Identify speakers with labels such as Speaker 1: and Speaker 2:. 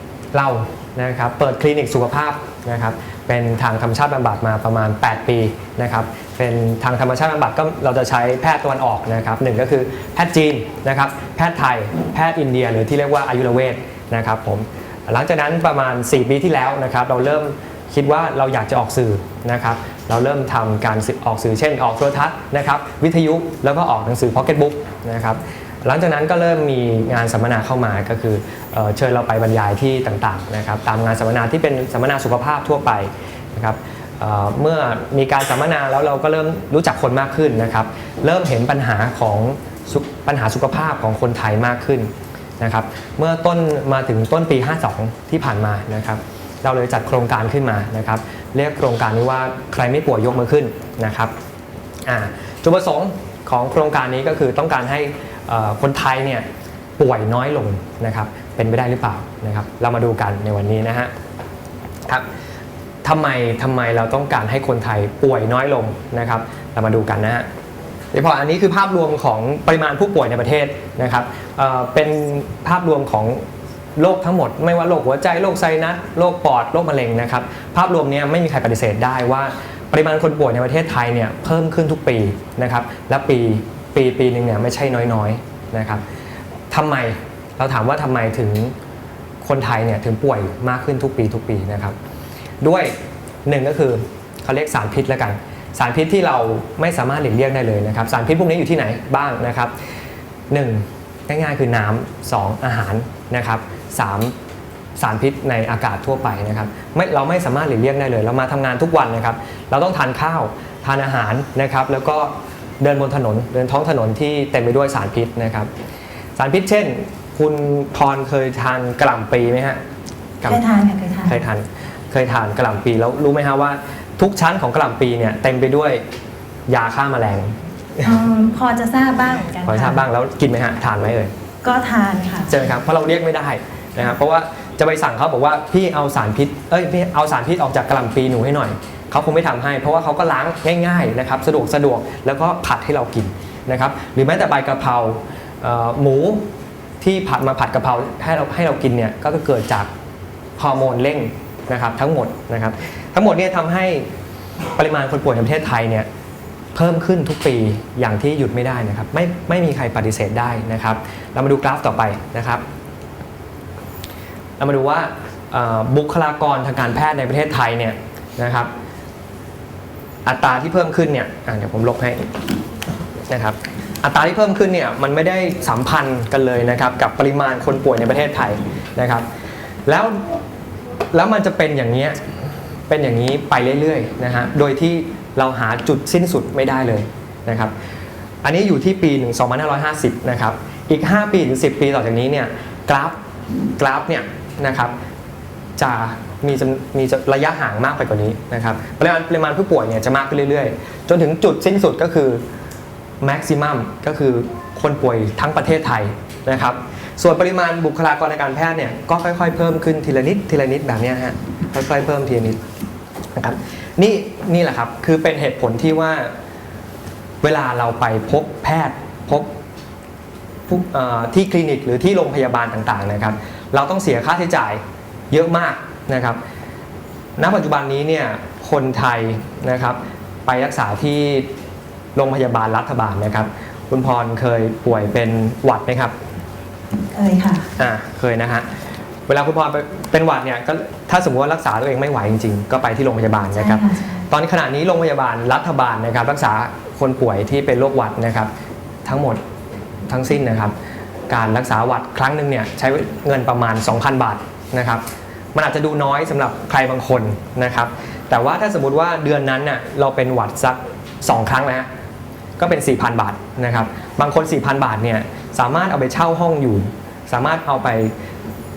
Speaker 1: เรานะครับเปิดคลินิกสุขภาพนะครับเป็นทางธรรมชาติบำบัดมาประมาณ 8 ปีนะครับเป็นทางธรรมชาติบำบัดก็เราจะใช้แพทย์ตะวันออกนะครับหนึ่งก็คือแพทย์จีนนะครับแพทย์ไทย แพทย์อินเดีย หรือที่เรียกว่าอายุรเวทนะครับผมหลังจากนั้นประมาณ 4 ปีที่แล้วนะครับเราเริ่มคิดว่าเราอยากจะออกสื่อนะครับเราเริ่มทำการออกสื่อเช่น ออกโทรทัศน์นะครับวิทยุแล้วก็ออกหนังสือ Pocket Book นะครับ หลังจากนั้นก็เริ่มมีงานสัมมนาเข้ามาก็คือเออเชิญเราไปบรรยายที่ต่างๆนะครับตามงานสัมมนาที่เป็นสัมมนาสุขภาพทั่วไปนะครับเเมื่อมีการสัมมนาแล้วเราก็เริ่มรู้จักคนมากขึ้นนะครับ เริ่มเห็นปัญหาของปัญหาสุขภาพของคนไทยมากขึ้นนะครับ เมื่อต้นมาถึงต้นปี 52 ที่ผ่านมานะครับ เราเลยจัดโครงการขึ้นมานะครับ เรียกโครงการนี้ว่าใครไม่ป่วยยกมือขึ้นนะครับจุดประสงค์ของโครงการนี้ก็คือต้องการให้ คนไทยเนี่ยป่วยน้อยลงนะครับเป็นไปได้หรือเปล่านะครับ เรามาดูกันในวันนี้นะฮะครับทำไมทำไมเราต้องการให้คนไทยป่วยน้อยลงนะครับ เรามาดูกันนะฮะเดี๋ยวพออันนี้คือภาพรวมของปริมาณผู้ป่วยในประเทศนะครับเเป็นภาพรวมของโรคทั้งหมด ไม่ว่าโรคหัวใจโรคไซนัสโรคปอดโรคมะเร็งนะครับ ภาพรวมเนี้ไม่มีใครปฏิเสธได้ว่าปริมาณคนป่วยในประเทศไทยเนี่ยเพิ่มขึ้นทุกปีนะครับและปี ปีปีหนึ่งเนี่ยไม่ใช่น้อยๆนะครับทำไมเราถามว่าทำไมถึงคนไทยเนี่ยถึงป่วยมากขึ้นทุกปีทุกปีนะครับ ด้วยหนึ่งก็คือเขาเรียกสารพิษแล้วกัน สารพิษที่เราไม่สามารถหลีกเลี่ยงได้เลยนะครับ สารพิษพวกนี้อยู่ที่ไหนบ้างนะครับหนึ่งง่ายๆคือน้ำสองอาหารนะครับสามสารพิษในอากาศทั่วไปนะครับไม่เราไม่สามารถหลีกเลี่ยงได้เลย เรามาทำงานทุกวันนะครับ เราต้องทานข้าวทานอาหารนะครับ แล้วก็ เดินบนถนนเดินท้องถนนที่เต็มไปด้วยสารพิษนะครับ สารพิษเช่น คุณพรเคยทานกระหล่ำปีไหมฮะกะห
Speaker 2: เค
Speaker 1: ล่ำ
Speaker 2: ยทานค่ะเคยทาน
Speaker 1: เคยทานเคยทานกระหล่ำปีแล้วรู้ไหมฮะว่า ทุกชั้นของกระหล่ำปีเนี่ยเต็มไปด้วยยาฆ่าแมลง
Speaker 2: อืมพอจะทราบบ้างเหมือนกัน
Speaker 1: พอทราบ
Speaker 2: ค่ะ
Speaker 1: บ้างแล้วกินไหมฮะทานไหมเอ่ย
Speaker 2: ก็ทานค่ะ
Speaker 1: ใช่ไหมครับเพราะเราเรียกไม่ได้นะครับเพราะว่าจะไปสั่งเขาบอกว่าพี่เอาสารพิษเอ้ยพี่เอาสารพิษออกจากกระหล่ำปีหนูให้หน่อย เขาคงไม่ทำให้ เพราะว่าเขาก็ล้างง่ายๆนะครับสะดวกสะดวกแล้วก็ผัดให้เรากินนะครับหรือแม้แต่ใบกะเพราหมูที่ผัดมาผัดกะเพราให้เราให้เรากินเนี่ยก็เกิดจากฮอร์โมนเร่งนะครับทั้งหมดนะครับทั้งหมดเนี่ยทำให้ปริมาณคนป่วยในประเทศไทยเนี่ยเพิ่มขึ้นทุกปีอย่างที่หยุดไม่ได้นะครับไม่ไม่มีใครปฏิเสธได้นะครับ เรามาดูกราฟต่อไปนะครับ เรามาดูว่าบุคลากรทางการแพทย์ในประเทศไทยเนี่ยนะครับ อัตราที่เพิ่มขึ้นเนี่ยเดี๋ยวผมลบให้นะครับอัตราที่เพิ่มขึ้นเนี่ยมันไม่ได้สัมพันธ์กันเลยนะครับกับปริมาณคนป่วยในประเทศไทยนะครับแล้วแล้วมันจะเป็นอย่างนี้เป็นอย่างนี้ไปเรื่อยๆนะฮะโดยที่เราหาจุดสิ้นสุดไม่ได้เลยนะครับอันนี้อยู่ที่ปี2550นะครับอีก 5 ปีถึง10 ปีต่อจากนี้เนี่ยกราฟกราฟเนี่ยนะครับจะ มีจำมีระยะห่างมากไปกว่านี้นะครับปริมาณปริมาณผู้ป่วยเนี่ยจะมากขึ้นเรื่อยๆ จนถึงจุดสิ้นสุดก็คือ maximum ก็คือคนป่วยทั้งประเทศไทยนะครับ ส่วนปริมาณบุคลากรในการแพทย์เนี่ยก็ค่อย ๆ เพิ่มขึ้นทีละนิดทีละนิดแบบนี้ฮะค่อยๆเพิ่มทีละนิดนะครับนี่นี่แหละครับคือเป็นเหตุผลที่ว่าเวลาเราไปพบแพทย์พบที่คลินิกหรือที่โรงพยาบาลต่างๆนะครับ เราต้องเสียค่าใช้จ่ายเยอะมาก นะครับ ณ ปัจจุบันนี้เนี่ยคนไทยนะครับไปรักษาที่โรงพยาบาลรัฐบาลนะครับ คุณพรเคยป่วยเป็นหวัดไหมครับ
Speaker 2: เคยค่ะ
Speaker 1: อ่า เคยนะฮะ เวลาคุณพรไปเป็นหวัดเนี่ยก็ถ้าสมมติว่ารักษาตัวเองไม่ไหวจริงๆ ก็ไปที่โรงพยาบาลนะครับ
Speaker 2: ใช่ค่ะใช่
Speaker 1: ตอนขณะนี้โรงพยาบาลรัฐบาลนะครับ รักษาคนป่วยที่เป็นโรคหวัดนะครับ ทั้งหมดทั้งสิ้นนะครับ การรักษาหวัดครั้งหนึ่งเนี่ยใช้เงินประมาณ 2,000 บาทนะครับ มันอาจจะดูน้อยสำหรับใครบางคนนะครับ แต่ว่าถ้าสมมติว่าเดือนนั้นน่ะเราเป็นหวัดสัก 2 ครั้งนะฮะก็เป็น 4,000 บาทนะครับ บางคน 4,000 บาทเนี่ยสามารถเอาไปเช่าห้องอยู่ สามารถเอาไป